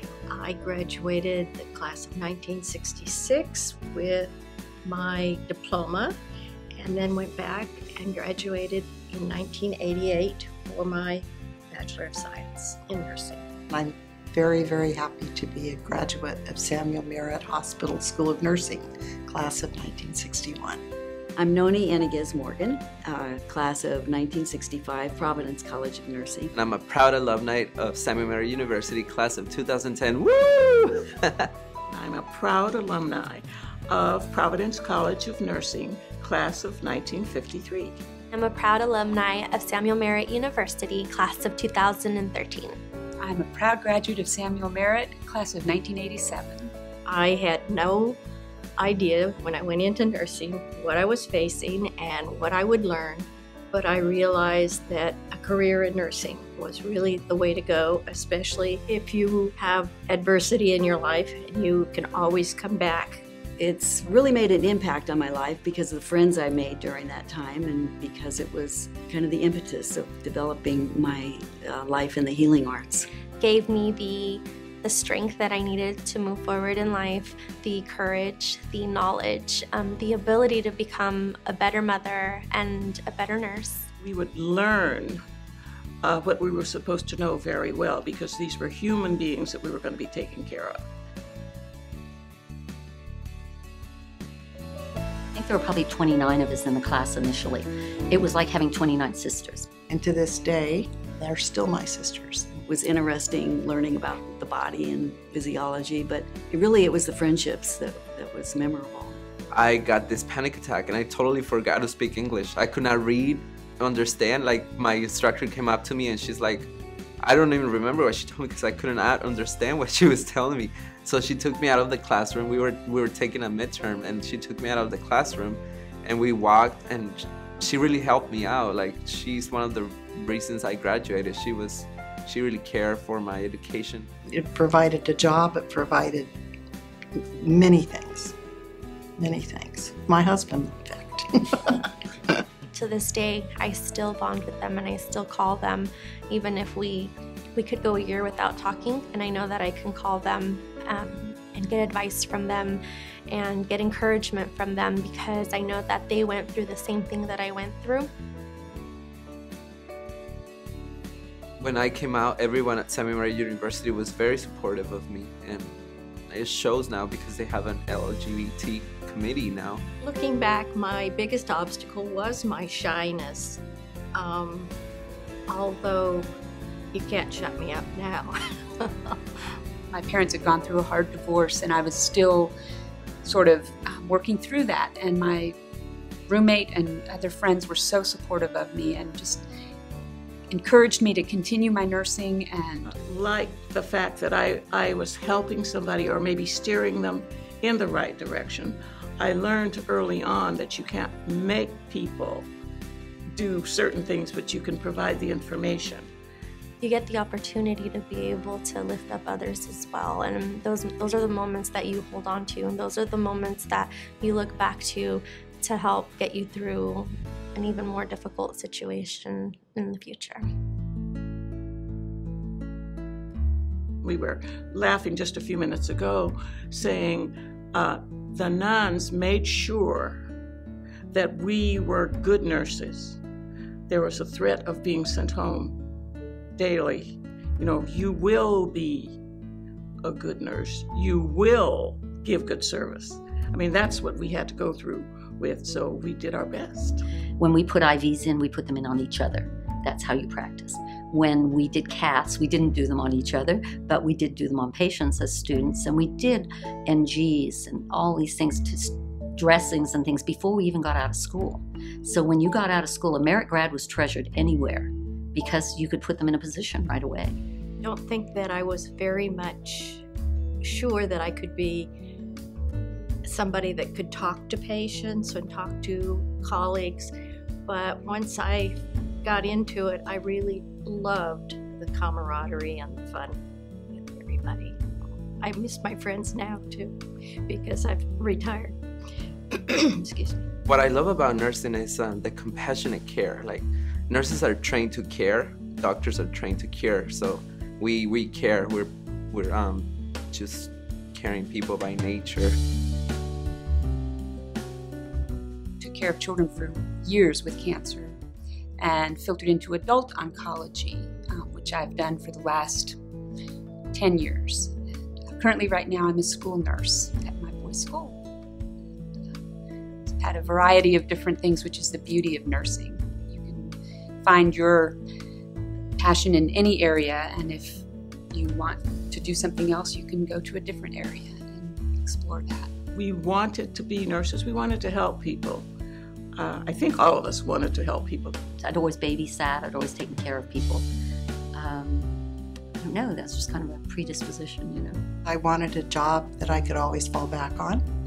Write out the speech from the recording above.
I graduated the class of 1966 with my diploma and then went back and graduated in 1988 for my Bachelor of Science in Nursing. I'm very, very happy to be a graduate of Samuel Merritt Hospital School of Nursing, class of 1961. I'm Noni Eniguez Morgan, uh, class of 1965, Providence College of Nursing. And I'm a proud alumni of Samuel Merritt University, class of 2010. Woo! I'm a proud alumni of Providence College of Nursing, class of 1953. I'm a proud alumni of Samuel Merritt University, class of 2013. I'm a proud graduate of Samuel Merritt, class of 1987. I had no idea when I went into nursing what I was facing and what I would learn, but I realized that a career in nursing was really the way to go, especially if you have adversity in your life and you can always come back. It's really made an impact on my life because of the friends I made during that time and because it was kind of the impetus of developing my uh, life in the healing arts. Gave me the the strength that I needed to move forward in life, the courage, the knowledge, um, the ability to become a better mother and a better nurse. We would learn uh, what we were supposed to know very well because these were human beings that we were going to be taking care of. Think there were probably 29 of us in the class initially. It was like having 29 sisters. And to this day, they're still my sisters It was interesting learning about the body and physiology, but it really it was the friendships that, that was memorable. I got this panic attack and I totally forgot to speak English. I could not read, understand. Like my instructor came up to me and she's like, I don't even remember what she told me because I couldn't understand what she was telling me. So she took me out of the classroom. We were we were taking a midterm and she took me out of the classroom and we walked and she really helped me out. Like she's one of the reasons I graduated. She was she really cared for my education. It provided a job, it provided many things. Many things. My husband, in fact. to this day, I still bond with them and I still call them, even if we we could go a year without talking. And I know that I can call them um, and get advice from them and get encouragement from them because I know that they went through the same thing that I went through. when I came out, everyone at Merritt University was very supportive of me, and it shows now because they have an LGBT committee now. Looking back, my biggest obstacle was my shyness. Um, although you can't shut me up now. my parents had gone through a hard divorce, and I was still sort of uh, working through that. And my roommate and other friends were so supportive of me and just encouraged me to continue my nursing and like the fact that I, I was helping somebody or maybe steering them in the right direction. I learned early on that you can't make people do certain things, but you can provide the information. You get the opportunity to be able to lift up others as well, and those those are the moments that you hold on to, and those are the moments that you look back to to help get you through an even more difficult situation in the future. We were laughing just a few minutes ago, saying uh, the nuns made sure that we were good nurses. There was a threat of being sent home daily. You know, you will be a good nurse, you will give good service. I mean, that's what we had to go through with, so we did our best. When we put IVs in, we put them in on each other. That's how you practice. When we did caths, we didn't do them on each other, but we did do them on patients as students, and we did NGs and all these things to dressings and things before we even got out of school. So when you got out of school, a Merritt grad was treasured anywhere because you could put them in a position right away. I don't think that I was very much sure that I could be somebody that could talk to patients and talk to colleagues. But once I got into it, I really loved the camaraderie and the fun with everybody. I miss my friends now too because I've retired. Excuse me. What I love about nursing is um, the compassionate care. Like nurses are trained to care, doctors are trained to cure. So we we care. We're we're um just caring people by nature. Took care of children for years with cancer and filtered into adult oncology, um, which I've done for the last 10 years. Currently, right now, I'm a school nurse at my boys' school. I've had a variety of different things, which is the beauty of nursing. You can find your passion in any area, and if you want to do something else, you can go to a different area and explore that. We wanted to be nurses, we wanted to help people. Uh, I think all of us wanted to help people. I'd always babysat, I'd always taken care of people. Um, I don't know, that's just kind of a predisposition, you know. I wanted a job that I could always fall back on.